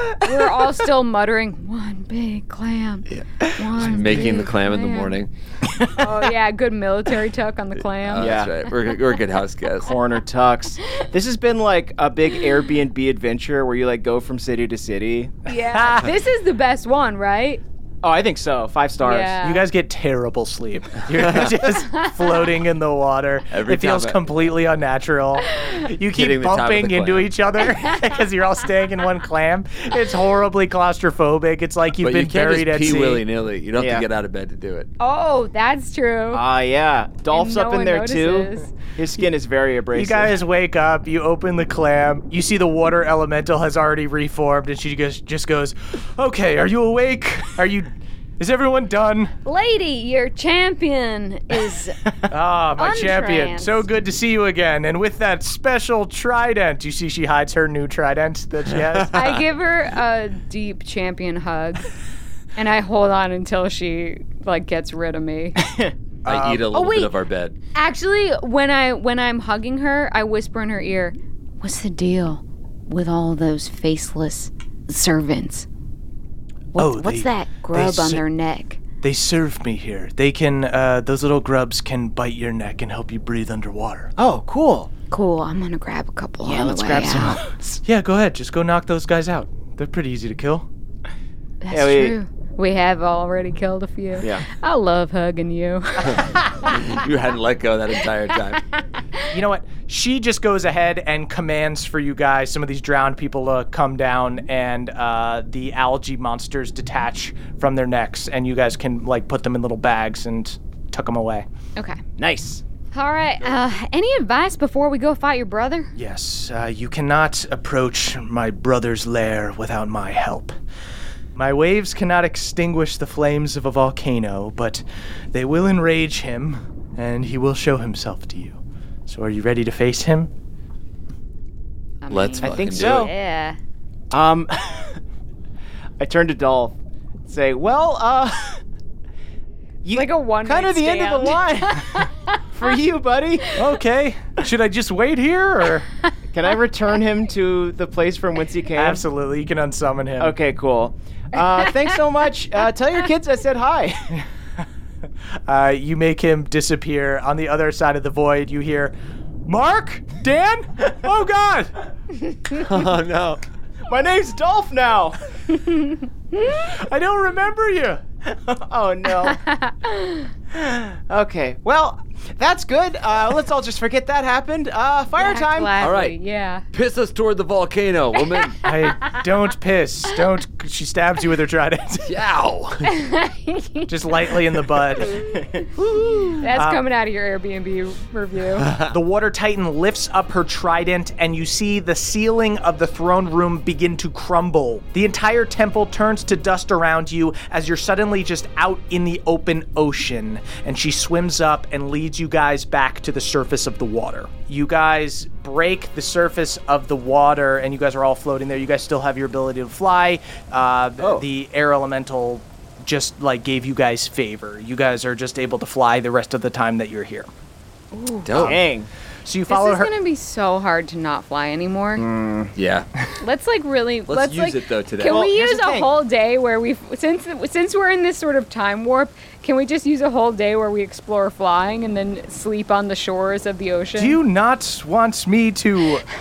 We're all still muttering one big clam. One Making the big clam in the morning. Oh yeah, good military tuck on the clam. Uh, That's right. We're, good- we're good house guests. Corner tucks. This has been like a big Airbnb adventure where you like go from city to city. Yeah. this is the best one, right? Oh, I think so. Five stars. Yeah. You guys get terrible sleep. You're just floating in the water. Every it feels time I- completely unnatural. You Hitting keep the top of the bumping into clam. each other because you're all staying in one clam. It's horribly claustrophobic. It's like you've but been you can't buried just at pee sea. willy nilly. You don't Yeah. have to get out of bed to do it. Oh, that's true. Ah, yeah. Dolph's no up in one there notices. too. His skin is very You abrasive. guys wake up, you open the clam, you see the water elemental has already reformed, and she goes, just goes, Okay, are you awake? Are you. Is everyone done? Lady, your champion is Ah, my champion. Untranced. So good to see you again. And with that special trident, you see she hides her new trident that she has. I give her a deep champion hug and I hold on until she like gets rid of me. I Uh, Um, eat a oh, little wait. bit of our bed. Actually, when I when I'm hugging her, I whisper in her ear, "What's the deal with all those faceless servants? What, Oh, what's they- that they grub on ser- their neck?" They serve me here. They can, uh, those little grubs can bite your neck and help you breathe underwater. Oh, cool. Cool. I'm gonna grab a couple. Yeah, on let's the way grab some. out. Yeah, go ahead. Just go knock those guys out. They're pretty easy to kill. That's Yeah, we- true. We have already killed a few. Yeah. I love hugging you. you hadn't let go that entire time. You know what? She just goes ahead and commands for you guys, some of these drowned people to come down, and uh, the algae monsters detach from their necks, and you guys can, like, put them in little bags and tuck them away. okay. Nice. All right. Uh, any advice before we go fight your brother? Yes, uh, you cannot approach my brother's lair without my help. My waves cannot extinguish the flames of a volcano, but they will enrage him, and he will show himself to you. So, are you ready to face him? Let's I think fucking do so. it. Yeah. Um, I turn to Dolph and say, Well, uh, you like a one kind of the end of the line Ah. for you, buddy. Okay. Should I just wait here, or can I return him to the place from whence he came? Absolutely, you can unsummon him. Okay, cool. Uh, thanks so much. Uh, tell your kids I said hi. Uh, you make him disappear. On the other side of the void, you hear, Mark? Dan? Oh, God! oh, no. My name's Dolph now. I don't remember you. oh no. okay. Well, that's good. Uh, let's all just forget that happened. Uh, fire time. All right. Yeah. Piss us toward the volcano, woman. I don't piss. Don't. She stabs you with her trident. Yow. Just lightly in the butt. That's Uh, coming out of your Airbnb review. the water titan lifts up her trident, and you see the ceiling of the throne room begin to crumble. The entire temple turns to dust around you as you're suddenly just out in the open ocean. And she swims up and leaves. leads you guys back to the surface of the water. You guys break the surface of the water, and you guys are all floating there. You guys still have your ability to fly. Uh, th- The air elemental just like gave you guys favor. You guys are just able to fly the rest of the time that you're here. Ooh. Dang. So you This follow is her. gonna be so hard to not fly anymore. Yeah. Let's like really. Mm. Let's use like, it, though, today. Can Well, we here's use the a thing. whole day where we since since we're in this sort of time warp? Can we just use a whole day where we explore flying and then sleep on the shores of the ocean? Do you not want me to?